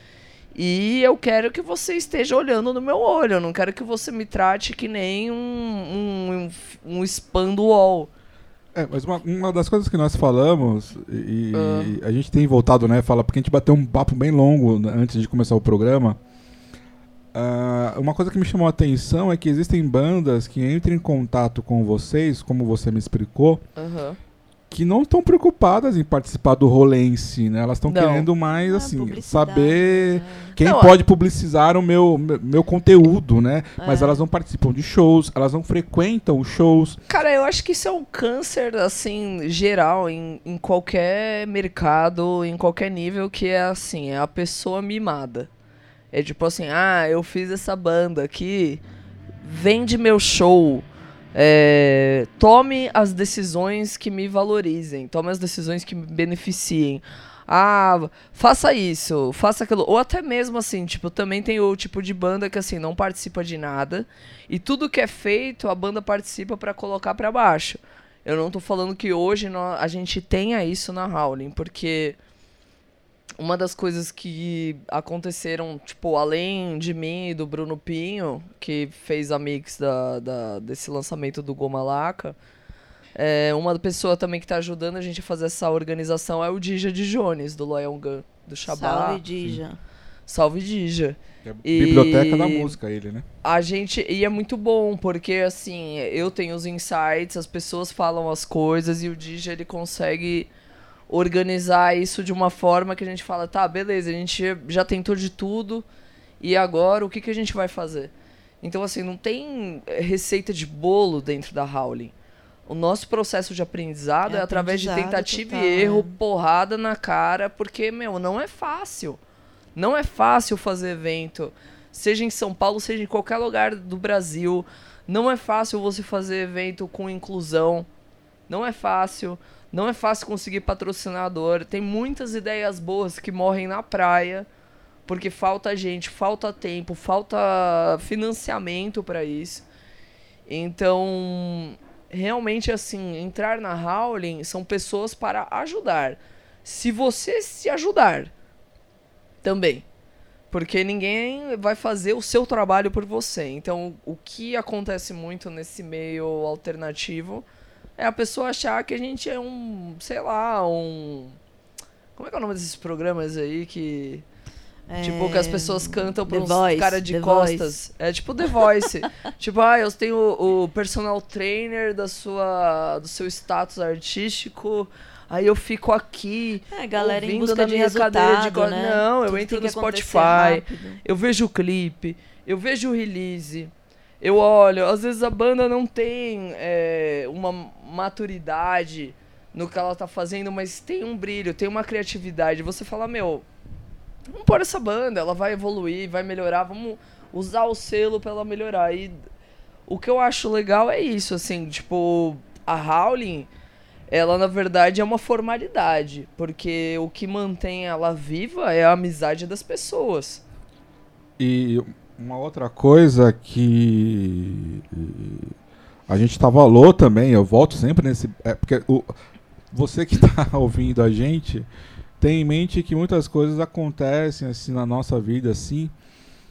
E eu quero que você esteja olhando no meu olho. Eu não quero que você me trate que nem um, um, um, spam do UOL. É, mas uma, uma das coisas que nós falamos, e, e Ah. a gente tem voltado, né, fala, porque a gente bateu um papo bem longo né, antes de começar o programa. Ah, uma coisa que me chamou a atenção é que existem bandas que entram em contato com vocês, como você me explicou, Aham. que não estão preocupadas em participar do rolê em si, né? Elas estão querendo mais, Ah, assim, saber né? quem Não, pode publicizar o meu, meu, meu conteúdo, né? Mas É. elas não participam de shows, elas não frequentam os shows. Cara, eu acho que isso é um câncer, assim, geral, em, em qualquer mercado, em qualquer nível, que é assim, é a pessoa mimada. É tipo assim, ah, eu fiz essa banda aqui, vende meu show. é, tome as decisões que me valorizem, tome as decisões que me beneficiem. Ah, faça isso, faça aquilo. Ou até mesmo assim, tipo, também tem o tipo de banda que assim, não participa de nada. E tudo que é feito, a banda participa pra colocar pra baixo. Eu não tô falando que hoje nó- a gente tenha isso na Howling, porque uma das coisas que aconteceram, tipo, além de mim e do Bruno Pinho, que fez a mix da, da- desse lançamento do Goma Laca, é, uma pessoa também que tá ajudando a gente a fazer essa organização é o Dija de Jones, do Loyal Gun, do Shabá. Salve, Dija. Salve Dija. é E- Biblioteca da música, ele, né? A gente. E é muito bom, porque assim, eu tenho os insights, as pessoas falam as coisas e o Dija ele consegue organizar isso de uma forma que a gente fala, tá, beleza, a gente já tentou de tudo e agora o que, que a gente vai fazer? Então, assim, não tem eh, receita de bolo dentro da Howling. O nosso processo de aprendizado é, É através de tentativa total, e erro, é. porrada na cara, porque, meu, não é fácil. Não é fácil fazer evento, seja em São Paulo, seja em qualquer lugar do Brasil. Não é fácil você fazer evento com inclusão. Não é fácil. Não é fácil conseguir patrocinador. Tem muitas ideias boas que morrem na praia porque falta gente, falta tempo, falta financiamento para isso. Então, realmente assim, entrar na Howling são pessoas para ajudar. Se você se ajudar, também. Porque ninguém vai fazer o seu trabalho por você. Então, o que acontece muito nesse meio alternativo é a pessoa achar que a gente é um, sei lá, um. Como é que é o nome desses programas aí que. Tipo, que as pessoas cantam pra É, The uns Voice, cara de The costas. É tipo The Voice. tipo, ah, eu tenho o, o personal trainer da sua, do seu status artístico. Aí eu fico aqui. É, galera em ouvindo busca na de minha resultado, cadeira de co- né? Não, eu Tudo entro tem no Spotify. rápido. Eu vejo o clipe, eu vejo o release, eu olho, às vezes a banda não tem é, uma maturidade no que ela tá fazendo, mas tem um brilho, tem uma criatividade. Você fala, meu, vamos pôr essa banda, ela vai evoluir, vai melhorar, vamos usar o selo pra ela melhorar. E o que eu acho legal é isso, assim, tipo, a Howling, ela na verdade é uma formalidade, porque o que mantém ela viva é a amizade das pessoas. E uma outra coisa que eh, a gente falou também, eu volto sempre nesse. É porque o, você que está ouvindo a gente tem em mente que muitas coisas acontecem assim na nossa vida, assim.